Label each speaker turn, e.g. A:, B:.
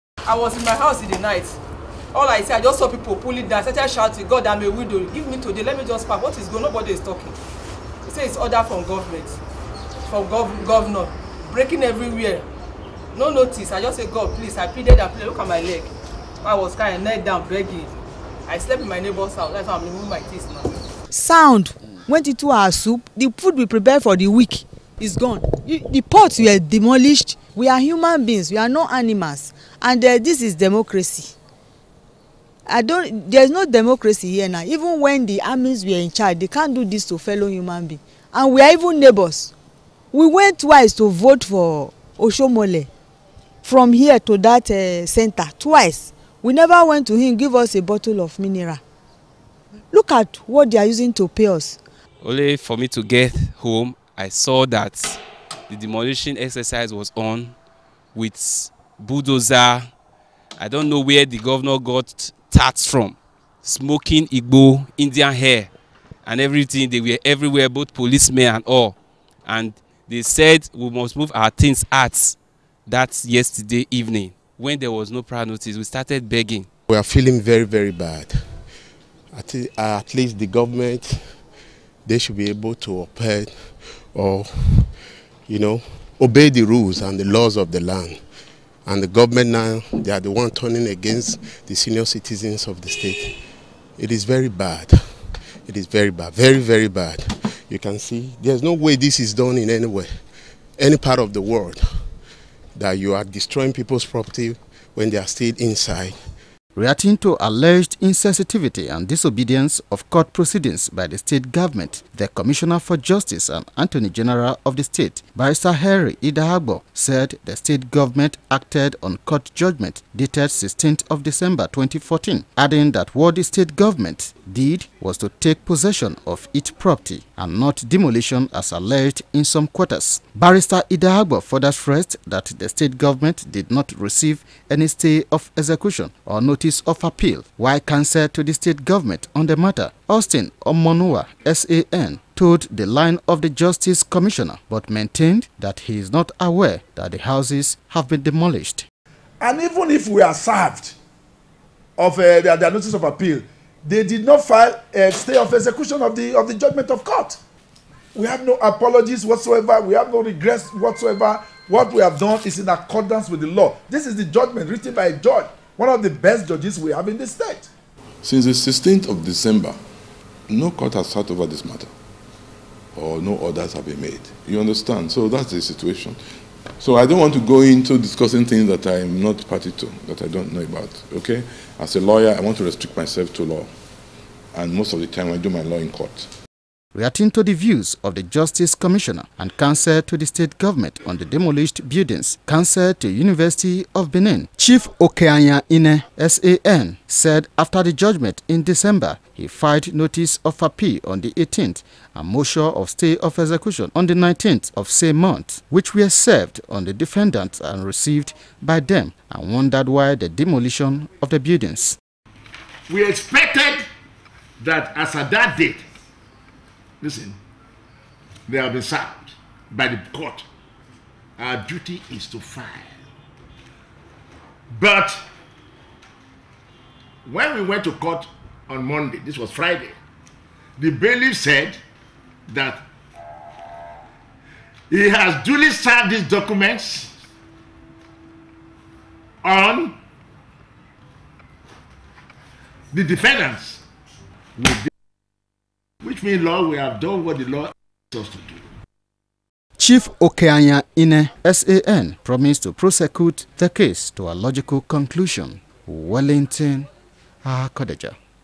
A: I was in my house in the night all i see i just saw people pulling down. Started shouting god i'm a widow. Give me today. Let me just park what is going nobody is talking. He say it's order from government from gov governor breaking everywhere. No notice. I just say god please. I pleaded and pleaded. Look at my leg. I was kind of knelt down begging. I slept in my neighbor's house. That's why i'm removing my teeth now.
B: sound. Went into our soup the food we prepared for the week is gone. You, the pots were demolished. We are human beings. We are not animals. And uh, this is democracy I don't there's no democracy here now. Even when the armies were in charge they can't do this to fellow human being. And we are even neighbors. We went twice to vote for Oshomole from here to that uh, center twice. We never went to him give us a bottle of mineral. Look at what they are using to pay us.
C: only for me to get home I saw that the demolition exercise was on with bulldozer I don't know where the governor got tats from. Smoking igbo indian hair and everything. They were everywhere both policemen and all. And they said we must move our things out that yesterday evening when there was no prior notice. We started begging.
D: we are feeling very very bad. At, at least the government they should be able to uphold or you know obey the rules and the laws of the land and the government now they are the one turning against the senior citizens of the state. It is very bad. It is very bad. Very very bad. You can see there's no way this is done in any way any part of the world that you are destroying people's property when they are still inside
E: Reacting to alleged insensitivity and disobedience of court proceedings by the state government, the Commissioner for Justice and Attorney General of the state, Barrister Harry Idahagbo, said the state government acted on court judgment dated 16th of December 2014, adding that what the state government did was to take possession of its property and not demolition as alleged in some quarters. Barrister Idahagbo further stressed that the state government did not receive any stay of execution or notice notice of appeal. Why counsel to the state government on the matter? Austin Omonua, SAN, told the line of the Justice Commissioner but maintained that he is not aware that the houses have been demolished.
F: And even if we are served of uh, their, their notice of appeal, they did not file a stay of execution of the, of the judgment of court. We have no apologies whatsoever. We have no regrets whatsoever. What we have done is in accordance with the law. This is the judgment written by a judge one of the best judges we have in the state.
G: Since the 16th of December, no court has sat over this matter or no orders have been made. You understand? So that's the situation. So I don't want to go into discussing things that I'm not party to, that I don't know about. Okay? As a lawyer, I want to restrict myself to law. And most of the time I do my law in court
E: reacting to the views of the Justice Commissioner and counsel to the state government on the demolished buildings, counsel to University of Benin. Chief Okeanya Ine, SAN, said after the judgment in December, he filed notice of appeal on the 18th and motion of stay of execution on the 19th of same month, which were served on the defendants and received by them and wondered why the demolition of the buildings.
H: We expected that as at that date, Listen, they have been served by the court. Our duty is to file. But when we went to court on Monday, this was Friday, the bailiff said that he has duly served these documents on the defendants means, Lord, we have done what the Lord asked us to do.
E: Chief Okeanya Ine, SAN, promised to prosecute the case to a logical conclusion. Wellington Akodeja.